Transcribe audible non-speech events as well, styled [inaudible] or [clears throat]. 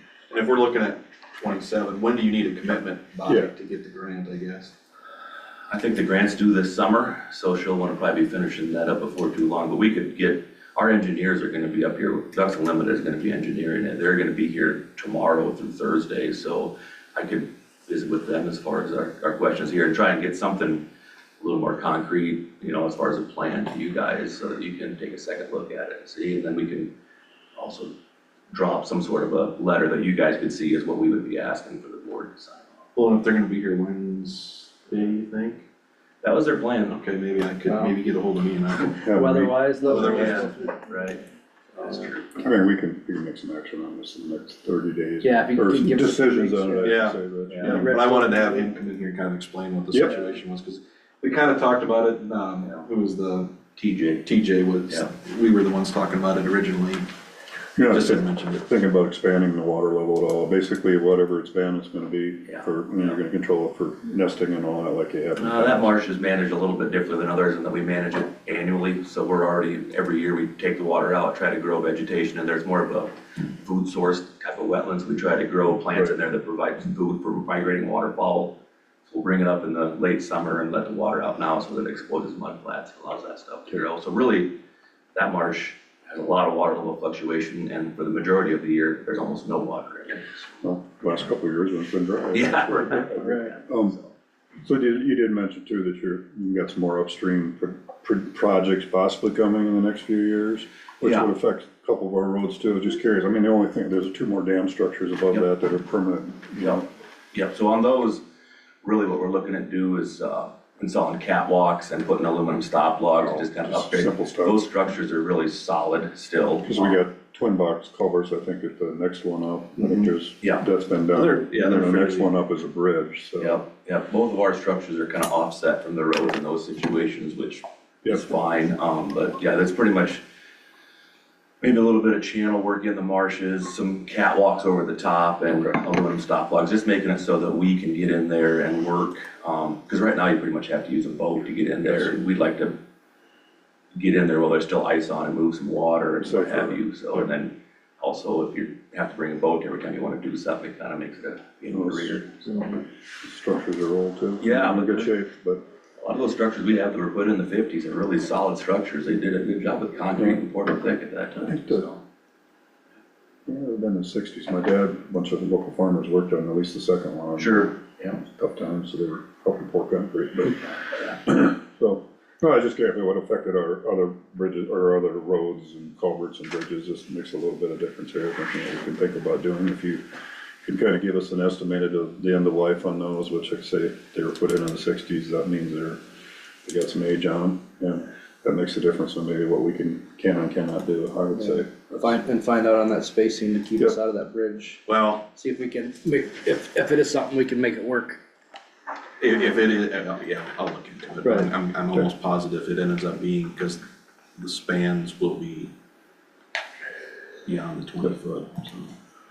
And if we're looking at twenty-seven, when do you need a commitment by Yeah. to get the grant, I guess? I think the grant's due this summer, so she'll wanna probably be finishing that up before too long, but we could get, our engineers are gonna be up here, Ducks Unlimited is gonna be engineering it, they're gonna be here tomorrow through Thursday, so I could visit with them as far as our, our questions here and try and get something a little more concrete, you know, as far as a plan to you guys, so that you can take a second look at it and see, and then we can also drop some sort of a letter that you guys could see is what we would be asking for the board to sign. Well, and if they're gonna be here Wednesday, you think? That was their plan, Okay, maybe I Um, could, maybe get a hold of me and I can. have a meet- Weather-wise, though. Weather-wise. right? That's true. I mean, we can, we can make some action on this in the next thirty days. Yeah, if you Or could some give us a few decisions weeks, on it, yeah. I'd say, Rich. Yeah. Yeah, but I wanted to have him come in here and kind of explain what the Yep. situation was, cause we kind of talked about it, um, who was the, TJ. TJ was, Yeah. we were the ones talking about it originally, You know, just had think- mentioned it. thinking about expanding the water level at all, basically whatever it's been, it's gonna be Yeah. for, you know, you're gonna control it for nesting and all that like you have. in the Uh, that past. marsh is managed a little bit differently than others in that we manage it annually, so we're already, every year we take the water out, try to grow vegetation, and there's more of a food source type of wetlands, we try to grow plants in there that provide food for migrating waterfowl. So We'll bring it up in the late summer and let the water out now so that it exposes mud flats, allows that stuff to grow, so really, that marsh has a lot of water level fluctuation, and for the majority of the year, there's almost no water in it. Well, Last couple of years, when it's been dry. Yeah, Right. Um, So you, you did mention too that you're, you got some more upstream pro- pro- projects possibly coming in the next few years, which Yeah. would affect a couple of our roads too, just curious. I mean, the only thing, there's two more dam structures above Yep. that that are permanent, you know. Yep, yep, so on those, really what we're looking at do is uh, installing catwalks and putting aluminum stop logs, just kind of Just upgrade. simple stuff. Those structures are really solid still. Because we got twin box culverts, I think, at the next one up. I think there's, Mm-hmm. Yeah. that's been done. They're- yeah, And then they're the next fairly- one up is a bridge, so. Yep, yep, both of our structures are kind of offset from the road in those situations, which Yep. is fine, um, but yeah, that's pretty much maybe a little bit of channel work in the marshes, some catwalks over the top and aluminum stop logs, just making it so that we can get in there and work. Um, cause right now you pretty much have to use a boat to get in there, we'd like to get in there while there's still ice on and move some water and what have you, so, and then also if you have to bring a boat every time you wanna do something, it kinda makes it a, you know, career. Structures are old too. Yeah, In but- good shape, but A lot of those structures we have that were put in the fifties are really solid structures. They did a good job with concrete and Portland thick at that time, so. yeah, they've been in the sixties. My dad, a bunch of the local farmers worked on at least the second one. Sure, yeah. tough times, so they were helping poor country, but, [clears throat] so, no, I just care if it would affect our other bridges, or other roads and culverts and bridges, just makes a little bit of difference here, I think, you know, we can think about doing, if you can kind of give us an estimated of the end of life on those, which like I say, they were put in in the sixties, that means they're, they got some age on them, yeah, that makes a difference on maybe what we can, can and cannot do, I would say. Find, and find out on that spacing to keep us Yeah. out of that bridge, Well, see if we can, make- if, if it is something, we can make it work. if, if it is, uh, yeah, I'll look into it, Right. I'm- I'm, I'm almost positive it ends up being, cause the spans will be beyond the twenty foot, so.